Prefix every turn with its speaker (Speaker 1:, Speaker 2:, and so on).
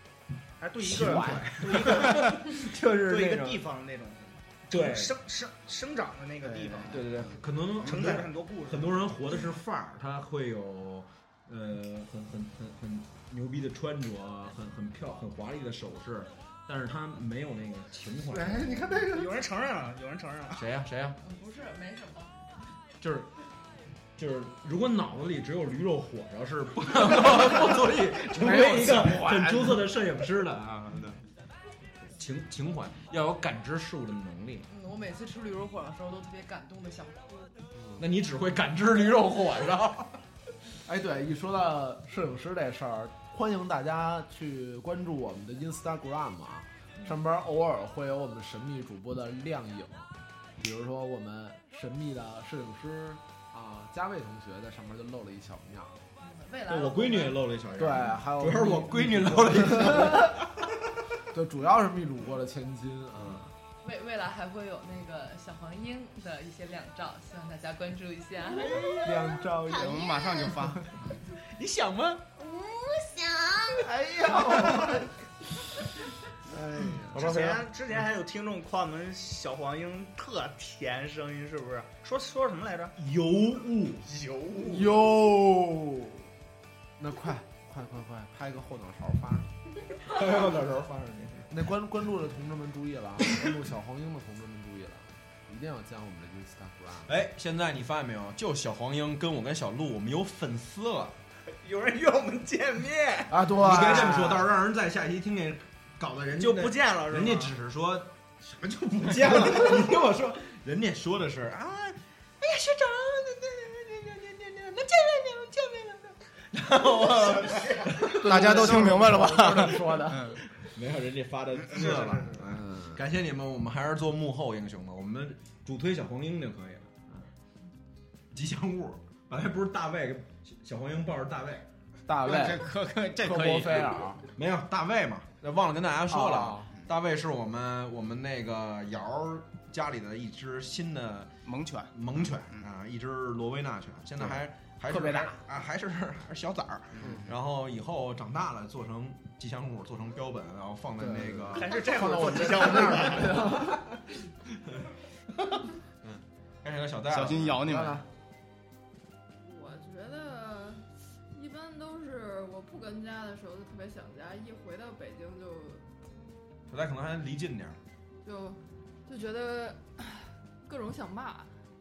Speaker 1: 还对一
Speaker 2: 情
Speaker 1: 个
Speaker 2: 怀，
Speaker 1: 对一 个
Speaker 2: 就是
Speaker 1: 对一
Speaker 2: 那
Speaker 1: 个
Speaker 2: 种
Speaker 1: 地方那种
Speaker 2: 对
Speaker 1: 生生生长的那个地方，
Speaker 2: 对对对，可能
Speaker 1: 承载着很多故事，
Speaker 2: 很多人活的是范儿，他会有呃很很很很牛逼的穿着，啊很很漂很华丽的首饰，但是他没有那个情怀。
Speaker 3: 哎，你看那个，
Speaker 1: 有人承认了，有人承认了。
Speaker 2: 谁呀、谁呀、
Speaker 4: 嗯不是没什么，
Speaker 2: 就是就是，如果脑子里只有驴肉火烧，是不 不足以成为一个很出色的摄影师的啊。对情情怀要有感知事物的能力，
Speaker 4: 嗯，我每次吃驴肉火烧的时候都特别感动的想哭。
Speaker 5: 嗯
Speaker 2: 那你只会感知驴肉火烧。
Speaker 3: 哎，对，一说到摄影师这事儿，欢迎大家去关注我们的 Instagram 啊，上边偶尔会有我们神秘主播的亮影，比如说我们神秘的摄影师啊，佳卫同学在上面就露了一小样，
Speaker 4: 未来
Speaker 2: 对 我闺女也露了一小样，
Speaker 3: 对，啊还有
Speaker 2: 主要是我
Speaker 3: 秘
Speaker 2: 闺女露了一小样。
Speaker 3: 对，主要是秘主播的千金啊，
Speaker 4: 未未来还会有那个小黄莺的一些靓照，希望大家关注一下。
Speaker 3: 亮照
Speaker 6: 讨
Speaker 7: 我
Speaker 6: 厌
Speaker 7: 们马上就发。
Speaker 1: 你想吗？
Speaker 6: 不想。
Speaker 3: 哎呦，哎呀，
Speaker 1: 之 前之前还有听众夸我们小黄莺特甜，声音是不是？说说什么来着？
Speaker 2: 尤物，
Speaker 1: 油
Speaker 3: 哟，那快快快快拍个后脑勺发上。
Speaker 2: 到哎时候发上去。
Speaker 3: 那关关注的同志们注意了啊！关注小黄莺的同志们注意了，一定要加我们的 Instagram。
Speaker 2: 哎，现在你发现没有？就小黄莺跟我跟小鹿，我们有粉丝了。
Speaker 1: 有人约我们见面
Speaker 3: 啊， 对，
Speaker 2: 你别这么说，到时候让人在下期听见，搞得人家
Speaker 1: 就不见了，是吗
Speaker 2: 人家只是说什么就不 见了。你听我说，人家说的是啊，哎呀，学长，那那那那那那那见面了，见面了。然后我
Speaker 3: 候
Speaker 7: 大家都听明白了吧？
Speaker 3: 这么说的，
Speaker 7: 嗯
Speaker 2: 没有人家发的
Speaker 1: 是是
Speaker 2: 字
Speaker 1: 是
Speaker 2: 了。
Speaker 1: 是
Speaker 2: 哎
Speaker 3: 嗯，
Speaker 2: 感谢你们，我们还是做幕后英雄吧，我们主推小黄莺就可以了。嗯吉祥物本来不是大卫，小黄莺抱着大卫，
Speaker 3: 大
Speaker 7: 这
Speaker 3: 卫，
Speaker 7: 可可这
Speaker 3: 科
Speaker 7: 可
Speaker 3: 波
Speaker 7: 以。
Speaker 3: 菲尔
Speaker 2: 没有大卫嘛，那忘了跟大家说了。
Speaker 3: 啊
Speaker 2: 哦大卫是我们我们那个瑶儿家里的一只新的
Speaker 7: 猛犬，
Speaker 2: 猛犬啊，一只罗威纳犬，现在还还是
Speaker 3: 特别大
Speaker 2: 啊，还是还是小崽儿。
Speaker 7: 嗯
Speaker 2: 然后以后长大了做成吉祥物，做成标本，然后放在那个
Speaker 1: 还是这会
Speaker 3: 放
Speaker 1: 儿
Speaker 3: 到我
Speaker 1: 做
Speaker 3: 们
Speaker 1: 吉
Speaker 3: 这
Speaker 1: 祥物
Speaker 3: 那
Speaker 1: 吧。
Speaker 3: 儿了。
Speaker 2: 该谁的小袋儿
Speaker 7: 小心咬你们。
Speaker 5: 我觉得一般都是我不跟家的时候就特别想家，一回到北京就
Speaker 2: 小袋儿可能还离近点儿。
Speaker 5: 就就觉得唉各种想骂，